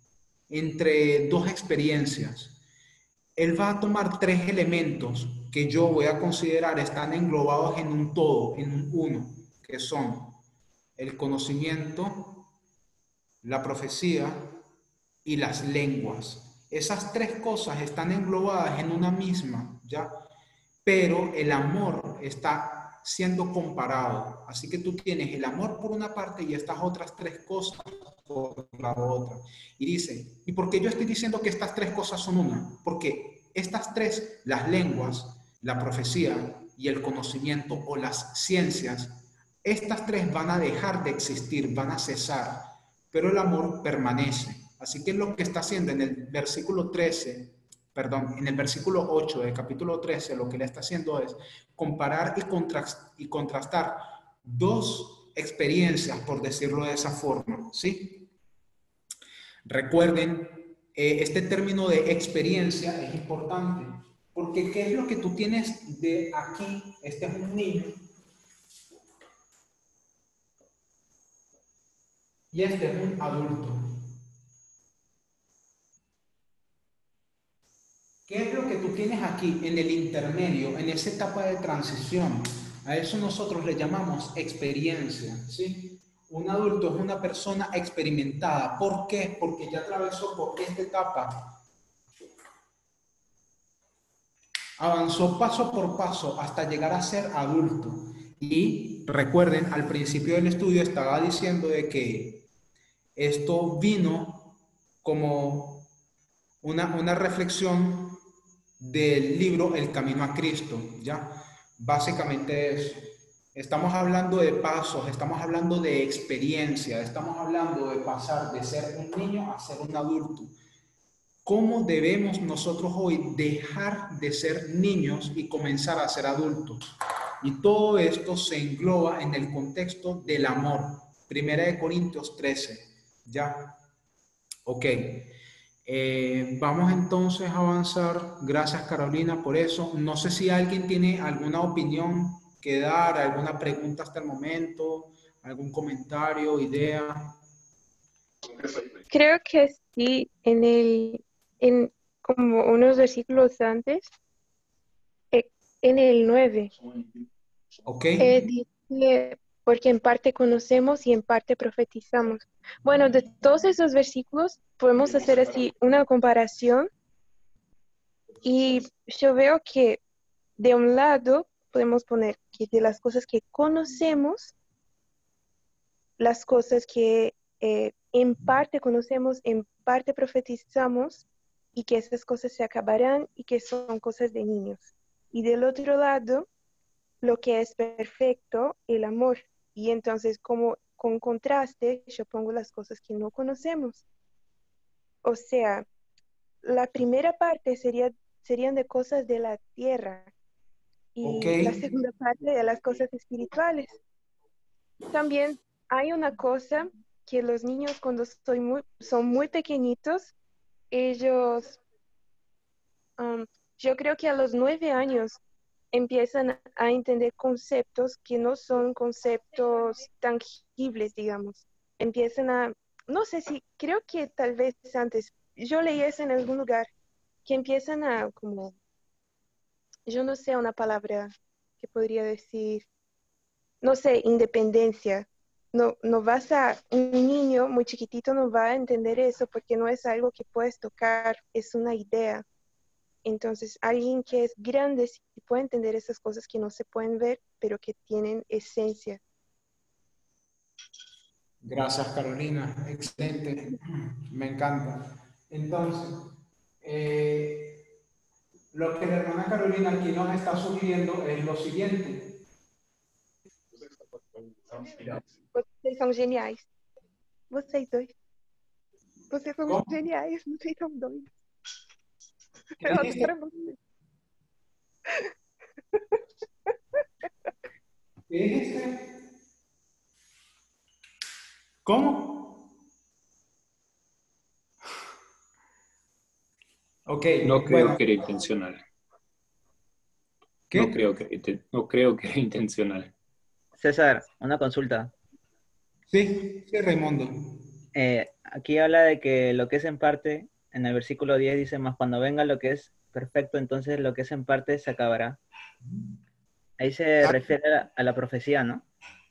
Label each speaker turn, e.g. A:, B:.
A: entre dos experiencias. Él va a tomar tres elementos que yo voy a considerar están englobados en un todo, en un uno, que son el conocimiento, la profecía y las lenguas. Esas tres cosas están englobadas en una misma, ¿ya? Pero el amor está siendo comparado. Así que tú tienes el amor por una parte y estas otras tres cosas por la otra. Y dice, ¿y por qué yo estoy diciendo que estas tres cosas son una? Porque estas tres, las lenguas, la profecía y el conocimiento o las ciencias, estas tres van a dejar de existir, van a cesar, pero el amor permanece. Así que lo que está haciendo en el versículo 13, perdón, en el versículo 8 del capítulo 13, lo que le está haciendo es comparar y, contrastar dos experiencias, por decirlo de esa forma, ¿sí? Recuerden, eh, este término de experiencia es importante, porque ¿qué es lo que tú tienes de aquí? Este es un niño y este es un adulto. ¿Qué es lo que tú tienes aquí en el intermedio, en esa etapa de transición? A eso nosotros le llamamos experiencia. Un adulto es una persona experimentada. ¿Por qué? Porque ya atravesó por esta etapa. Avanzó paso por paso hasta llegar a ser adulto. Y recuerden, al principio del estudio estaba diciendo de que esto vino como una, una reflexión del libro El Camino a Cristo, ¿ya? Básicamente eso. Estamos hablando de pasos, estamos hablando de experiencia, estamos hablando de pasar de ser un niño a ser un adulto. ¿Cómo debemos nosotros hoy dejar de ser niños y comenzar a ser adultos? Y todo esto se engloba en el contexto del amor. Primera de Corintios 13. ¿Ya? Ok. Eh, vamos entonces a avanzar. Gracias Carolina por eso. No sé si alguien tiene alguna opinión que dar, alguna pregunta hasta el momento, algún comentario, idea.
B: Creo que sí, en el, en como unos versículos antes, eh, en el 9.
A: Ok.
B: Eh, dice, porque en parte conocemos y en parte profetizamos. Bueno, de todos esos versículos podemos hacer así una comparación y yo veo que de un lado podemos poner que de las cosas que conocemos, las cosas que eh, en parte conocemos, en parte profetizamos y que esas cosas se acabarán y que son cosas de niños. Y del otro lado, lo que es perfecto, el amor. Y entonces, como con contraste, yo pongo las cosas que no conocemos. O sea, la primera parte sería, serían de cosas de la tierra y la segunda parte de las cosas espirituales. También hay una cosa que los niños cuando muy, son muy pequeñitos, ellos, um, yo creo que a los nueve años empiezan a entender conceptos que no son conceptos tangibles, digamos. Empiezan a, no sé si, creo que tal vez antes, yo leí eso en algún lugar, que empiezan a como, yo no sé una palabra que podría decir, no sé, independencia. No, no vas a, un niño muy chiquitito no va a entender eso porque no es algo que puedes tocar, es una idea. Entonces, alguien que es grande sí puede entender esas cosas que no se pueden ver, pero que tienen esencia.
A: Gracias, Carolina. Excelente. Me encanta. Entonces, eh, lo que la hermana Carolina aquí nos está sugiriendo es lo siguiente.
B: Vocês são geniais. Vocês dois. Vocês são geniais, vocês são dois. Você.
A: ¿Cómo? Ok.
C: No creo que era intencional.
A: ¿Qué?
C: No creo que, no creo que era intencional.
D: César, una consulta.
A: Sí, sí, Raimundo.
D: Eh, aquí habla de que lo que es en parte, en el versículo 10 dice, más cuando venga lo que es perfecto, entonces lo que es en parte se acabará. Ahí se
A: Ah.
D: refiere a la, a la profecía, ¿no?